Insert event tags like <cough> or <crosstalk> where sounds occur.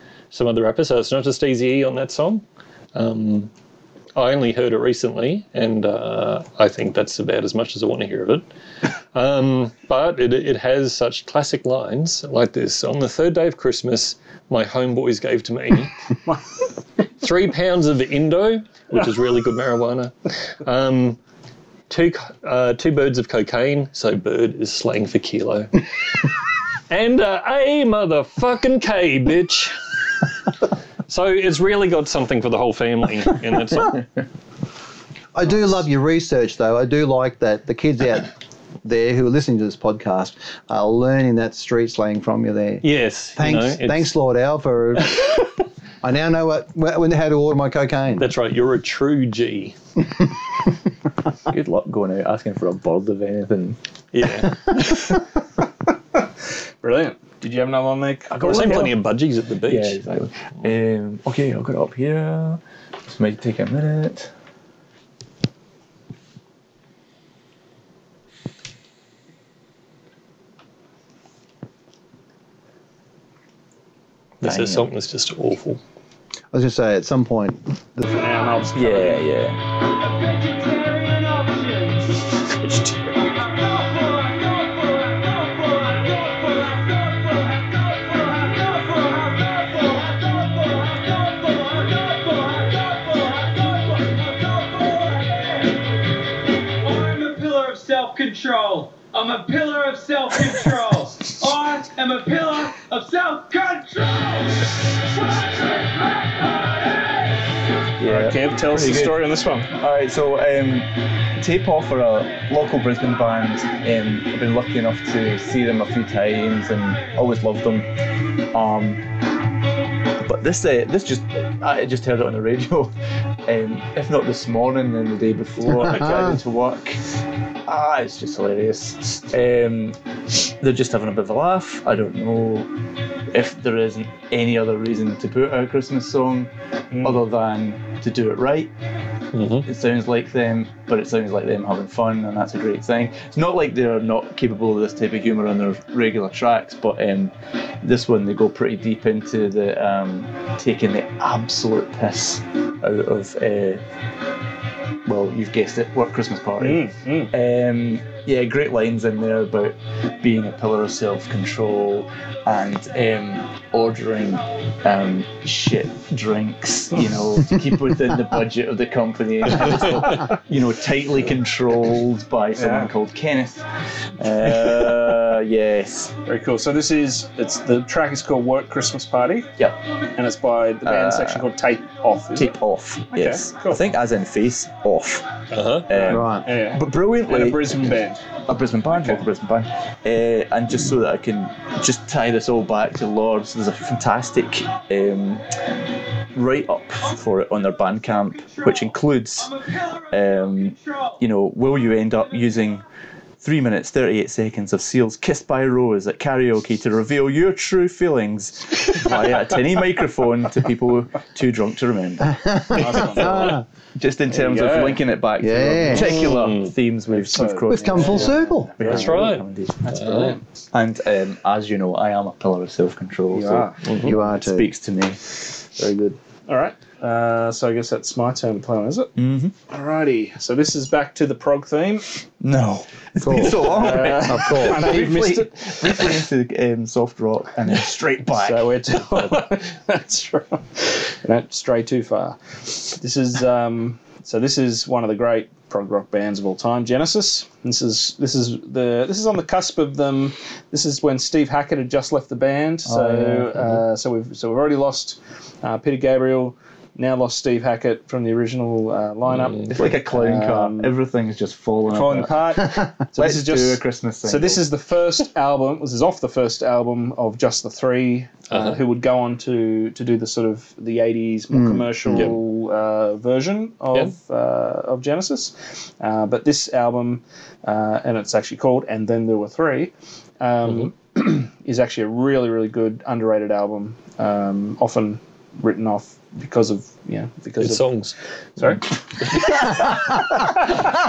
some other rappers. So it's not just Easy on that song. Um, I only heard it recently, and uh, I think that's about as much as I want to hear of it. Um, but it, it has such classic lines like this On the third day of Christmas, my homeboys gave to me three pounds of Indo, which is really good marijuana, um, two, co- uh, two birds of cocaine, so bird is slang for kilo, and uh, a motherfucking K, bitch. So it's really got something for the whole family in that song. I do love your research, though. I do like that the kids out there who are listening to this podcast are learning that street slang from you there. Yes. you know, Thanks, it's- thanks, Lord Al, <laughs> for. I now know what when how to order my cocaine. That's right. You're a true G. Good luck going out asking for a bird of anything. Yeah. Brilliant. Did you have another one there? I got one more. budgies at the beach. Yeah, exactly. Um, okay, I've got it up here. This might take a minute. This is something that's just awful. I was going to say, at some <laughs> point. The... Yeah, yeah. I'm a pillar of self control. I'm a pillar of self control. I am a pillar of self control. Yeah. Kev, tell us the story on this one. All right, so um, Tape Off are a local Brisbane band. Um, I've been lucky enough to see them a few times and always loved them. Um, but this, uh, this just, I just heard it on the radio. <laughs> Um, if not this morning, then the day before, I driving to work. Ah, it's just hilarious. Um, they're just having a bit of a laugh. I don't know if there isn't any other reason to put out a Christmas song other than to do it right. Mm-hmm. It sounds like them, but it sounds like them having fun, and that's a great thing. It's not like they're not capable of this type of humour on their regular tracks, but um, this one they go pretty deep into the um, taking the absolute piss out of. Uh, well, you've guessed it, work Christmas Hmm. party. Mm. Um, yeah, great lines in there about being a pillar of self control and um, ordering um, shit drinks, you know, to keep within the budget of the company. <laughs> And it's all, you know, tightly controlled by someone Yeah. called Kenneth. Uh, <laughs> yes. Very cool. So this is it's the track is called Work Christmas Party. Yep. And it's by the band Uh, section called Tape Off. is it? Tape off. Okay, yes. cool. I think as in face off. Uh-huh. right. Yeah. But brilliantly. And a Brisbane band. A Brisbane band, local Brisbane band. Uh, and just so that I can just tie this all back to Lords, there's a fantastic um, write up for it on their Bandcamp, which includes, um, you know, will you end up using. Three minutes, 38 seconds of Seal's Kissed by a Rose at karaoke to reveal your true feelings via a <laughs> tinny microphone to people too drunk to remember. <laughs> Ah, Just in There terms you of go. linking it back Yeah. to the particular Mm. themes we've, we've crossed. We've come full circle. We have indeed. That's brilliant. And um, as you know, I am a pillar of self control. You so are. Mm-hmm. Mhm. You are it too. Speaks to me. Very good. All right. Uh, so I guess that's my turn to play on, is it? Mm-hmm. Alrighty. So this is back to the prog theme. No. It's been so <laughs> long. Uh, <laughs> of course. I know you've missed it. Briefly into um, soft rock and then <laughs> straight back. So we're <laughs> to, that's right. Don't stray too far. This is um, so. This is one of the great prog rock bands of all time, Genesis. This is this is the this is on the cusp of them. This is when Steve Hackett had just left the band. Oh, So yeah. uh, so we've so we've already lost uh, Peter Gabriel. Now lost Steve Hackett from the original uh, lineup. It's like a clown car. Um, Everything's just falling falling apart. <laughs> apart. So this Let's is just do a Christmas So single. this is the <laughs> first album. This is off the first album of just the 3 uh, Uh-huh. who would go on to to do the sort of the '80s more Mm. commercial uh, version of uh, of Genesis. Uh, but this album, uh, and it's actually called "And Then There Were Three, um, Mm-hmm. <clears throat> is actually a really really good underrated album. Um, often written off because of yeah because Good of songs. <laughs> Sorry.